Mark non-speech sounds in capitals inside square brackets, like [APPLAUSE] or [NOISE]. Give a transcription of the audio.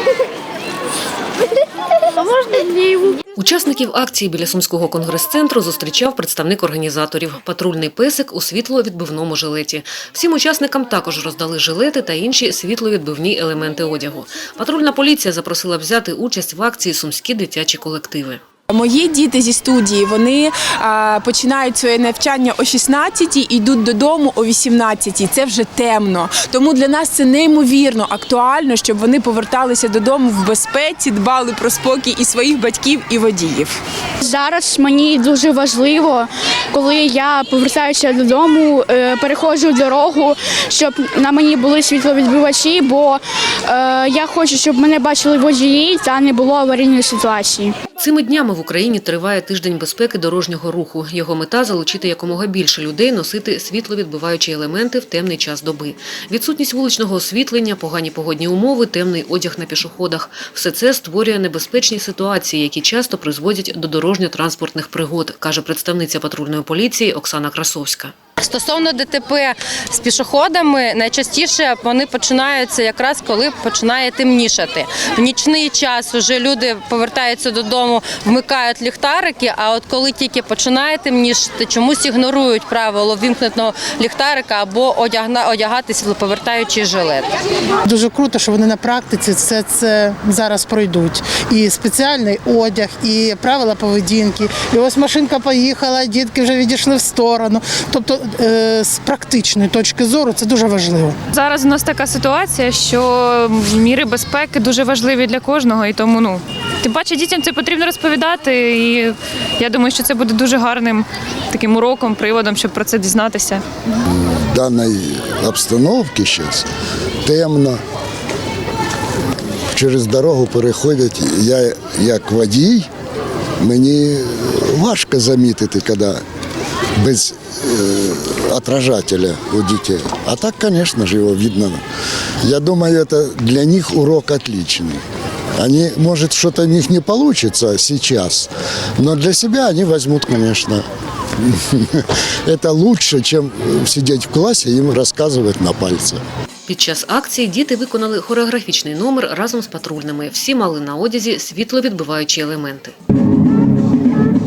Учасників акції біля Сумського конгрес-центру зустрічав представник організаторів – патрульний песик у світловідбивному жилеті. Всім учасникам також роздали жилети та інші світловідбивні елементи одягу. Патрульна поліція запросила взяти участь в акції сумські дитячі колективи. Мої діти зі студії вони починають своє навчання о 16 і йдуть додому о 18 Це вже темно. Тому для нас це неймовірно актуально, щоб вони поверталися додому в безпеці, дбали про спокій і своїх батьків і водіїв. Зараз мені дуже важливо, коли я повертаюся додому, е, переходжу дорогу, щоб на мені були світловідбивачі, бо е, я хочу, щоб мене бачили водії та не було аварійної ситуації. Цими днями в Україні триває тиждень безпеки дорожнього руху. Його мета – залучити якомога більше людей носити світловідбиваючі елементи в темний час доби. Відсутність вуличного освітлення, погані погодні умови, темний одяг на пішоходах – все це створює небезпечні ситуації, які часто призводять до дорожньо-транспортних пригод, каже представниця патрульної поліції Оксана Красовська. Стосовно ДТП з пішоходами, найчастіше вони починаються якраз коли починає темнішати. В нічний час вже люди повертаються додому, вмикають ліхтарики. А от коли тільки починає темнішати, чомусь ігнорують правило вімкнутого ліхтарика або одягна- одягати світлоповертаючий жилет. Дуже круто, що вони на практиці все це зараз пройдуть. І спеціальний одяг, і правила поведінки. І ось машинка поїхала, дітки вже відійшли в сторону. Тобто, з практичної точки зору це дуже важливо. Зараз у нас така ситуація, що міри безпеки дуже важливі для кожного, і тому ну тим паче дітям це потрібно розповідати. І я думаю, що це буде дуже гарним таким уроком, приводом, щоб про це дізнатися. в даній обстановці зараз темно. Через дорогу переходять. Я як водій, мені важко замітити, коли без э, отражателя у детей. А так, конечно же, его видно. Я думаю, это для них урок отличный. Они, может, что-то у них не получится сейчас, но для себя они возьмут, конечно, [LAUGHS] это лучше, чем сидіти в класі і їм розказувати на пальцях. Під час акції діти виконали хореографічний номер разом з патрульними. Всі мали на одязі світло відбиваючі елементи.